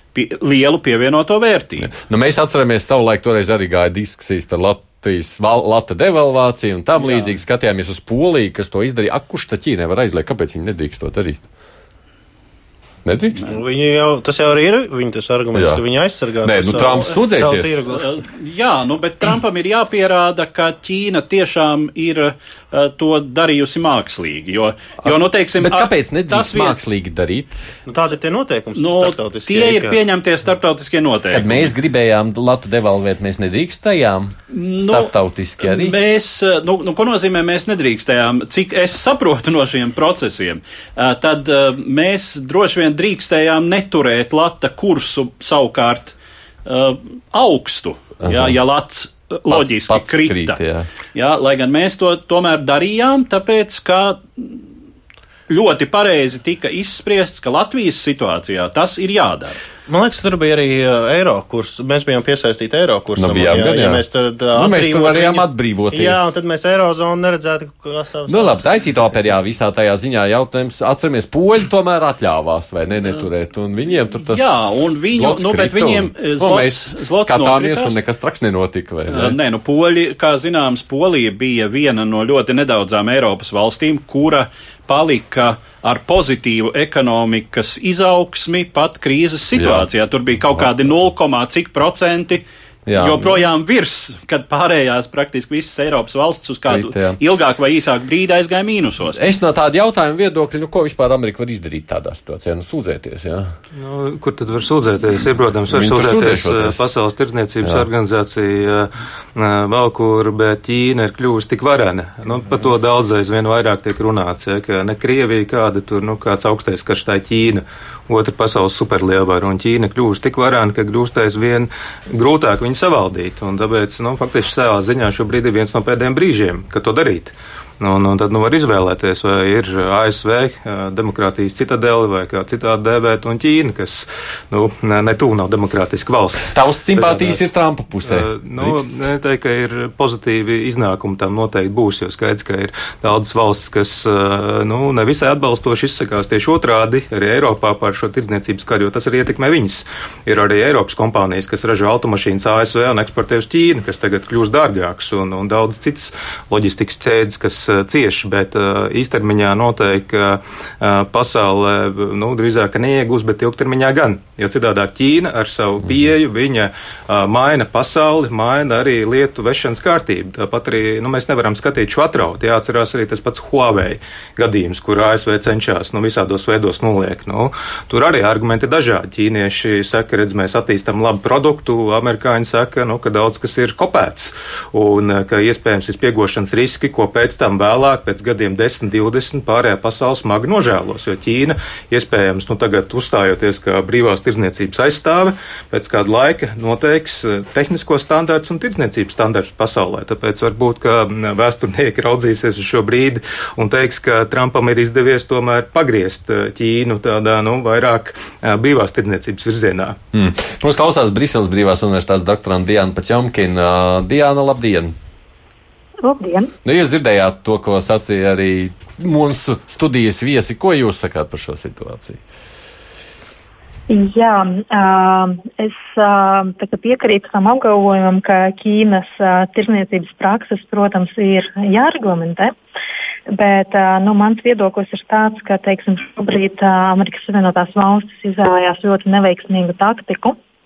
pie, lielu pievienoto vērtību. Ja. Nu, mēs atceramies, savulaik toreiz arī gāja diskusijas par Latvijas lata devalvāciju un tam līdzīgi skatījāmies uz Poliju, kas to izdarīja. Ak, kurš tad Ķīnai var aizliegt, kāpēc viņi nedrīkst to darīt? Nedrīkst. Nu, viņi jau, tas jau arī ir viņa tas arguments, jā. ka viņi aizsargā. Nē, nu, Trumps sūdzēsies. Jā, nu, bet Trumpam ir jāpierāda, ka Ķīna tiešām ir uh, to darījusi mākslīgi. Jo, jo nu, teiksim, bet kāpēc nedrīkst vien... mākslīgi darīt? Nu, tādi ir tie noteikumi. Nu, tie ir pieņemtie starptautiskie noteikumi. Kad mēs gribējām Latu devalvēt, mēs nedrīkstējām nu, starptautiski arī. Mēs, nu, nu, ko nozīmē mēs nedrīkstējām? Cik es saprotu no šiem procesiem, uh, tad uh, mēs droši vien drīkstējām neturēt lata kursu savukārt uh, augstu, jā, ja lats uh, loģiski pats, pats krita. Krīt, jā. Jā, lai gan mēs to tomēr darījām, tāpēc, ka ļoti pareizi tika izspriests, ka Latvijas situācijā tas ir jādara. Man liekas, tur bija arī uh, eiro kurs. Mēs bijām piesaistīti eiro kursam. Nu, bijām, jā, gan, jā. Ja mēs tad uh, nu, mēs varējām viņu, atbrīvoties. Jā, un tad mēs eirozonu neredzētu, kā savs. Nu, labi, taicīt operā visā tajā ziņā jautājums. Atceramies, poļi tomēr atļāvās vai ne neturēt, un viņiem tur tas. Jā, un viņu, nu, bet viņiem eh, zlots, nu, mēs zlots skatāmies, nokritās. un nekas traks nenotika, vai ne? Nē, nu, poļi, kā zināms, Polija bija viena no ļoti nedaudzām Eiropas valstīm, kura palika ar pozitīvu ekonomikas izaugsmi pat krīzes situācijā. Jā. Tur bija kaut kādi 0, cik procenti Jā, joprojām virs, kad pārējās praktiski visas Eiropas valsts uz kādu Krīt, ilgāku vai īsāku brīdi aizgāja mīnusos. Es no tāda jautājuma viedokļa, nu, ko vispār Amerika var izdarīt tādā situācijā, nu, sūdzēties, jā? Nu, kur tad var sūdzēties? Ir, protams, var sūdzēties eh, Pasaules tirdzniecības organizācija eh, vēl kur, bet Ķīna ir kļuvusi tik varena. Nu, par to daudzais vien vairāk tiek runāts, ja, ka ne Krievija kāda tur, nu, kāds augstais karš tā Ķīna, otra pasaules superlielvara, un Ķīna kļuvusi tik varena, ka kļūst aizvien grūtāk viņu savaldīt. Un tāpēc, nu, faktiski savā ziņā šobrīd ir viens no pēdējiem brīžiem, kad to darīt. Un, un tad nu, var izvēlēties, vai ir ASV demokrātijas citadeli vai kā citādi dēvēt, un Ķīna, kas nu, netūlīt nav demokrātiska valsts. Tavs simpātijas ir Trumpa pusē. Uh, nu, Neteikt, ka ir pozitīvi iznākumi tam noteikti būs, jo skaidrs, ka ir daudzas valsts, kas nu, nevisai atbalstoši izsakās tieši otrādi arī Eiropā par šo tirdzniecības karu, jo tas arī ietekmē viņas. Ir arī Eiropas kompānijas, kas ražo automašīnas ASV un eksportē uz Ķīnu, kas tagad kļūst dārgākas, un, un daudz citas loģistikas ķēdes, kas cieši, bet īstermiņā noteikti pasaulē nu, drīzāk neiegūs, bet ilgtermiņā gan. Jo citādāk Ķīna ar savu mhm. pieeju viņa maina pasauli, maina arī lietu vešanas kārtību. Tāpat arī nu, mēs nevaram skatīt šo atrauti. Jāatcerās arī tas pats Huawei gadījums, kur ASV cenšas nu, visādos veidos noliekt. Nu, tur arī argumenti dažādi. Ķīnieši saka, redz, mēs attīstam labu produktu, amerikāņi saka, nu, ka daudz kas ir kopēts un ka iespējams ir spiegošanas riski, ko pēc tam vēlāk, pēc gadiem 10, 20 pārējā pasaule smagi nožēlos. Jo Ķīna iespējams nu, tagad uzstājoties kā brīvās tirdzniecības aizstāve, pēc kāda laika noteiks tehnisko standārts un tirdzniecības standārts pasaulē. Tāpēc varbūt, ka vēsturnieki raudzīsies uz šo brīdi un teiks, ka Trumpam ir izdevies tomēr pagriezt Ķīnu tādā nu, vairāk brīvās tirdzniecības virzienā. Mm. Mums klausās Briseles Brīvās Universitātes doktoranta Diana Pačomkina. Diana, labdien! Labdien! Nu, jūs dzirdējāt to, ko sacīja arī mūsu studijas viesi. Ko jūs sakāt par šo situāciju? Jā, es piekrītu tam apgalvojumam, ka Ķīnas tirzniecības prakses, protams, ir jāreglamentē. Bet nu, mans viedoklis ir tāds, ka teiksim, šobrīd Amerikas Savienotās valstis izvēlējās ļoti neveiksmīgu taktiku,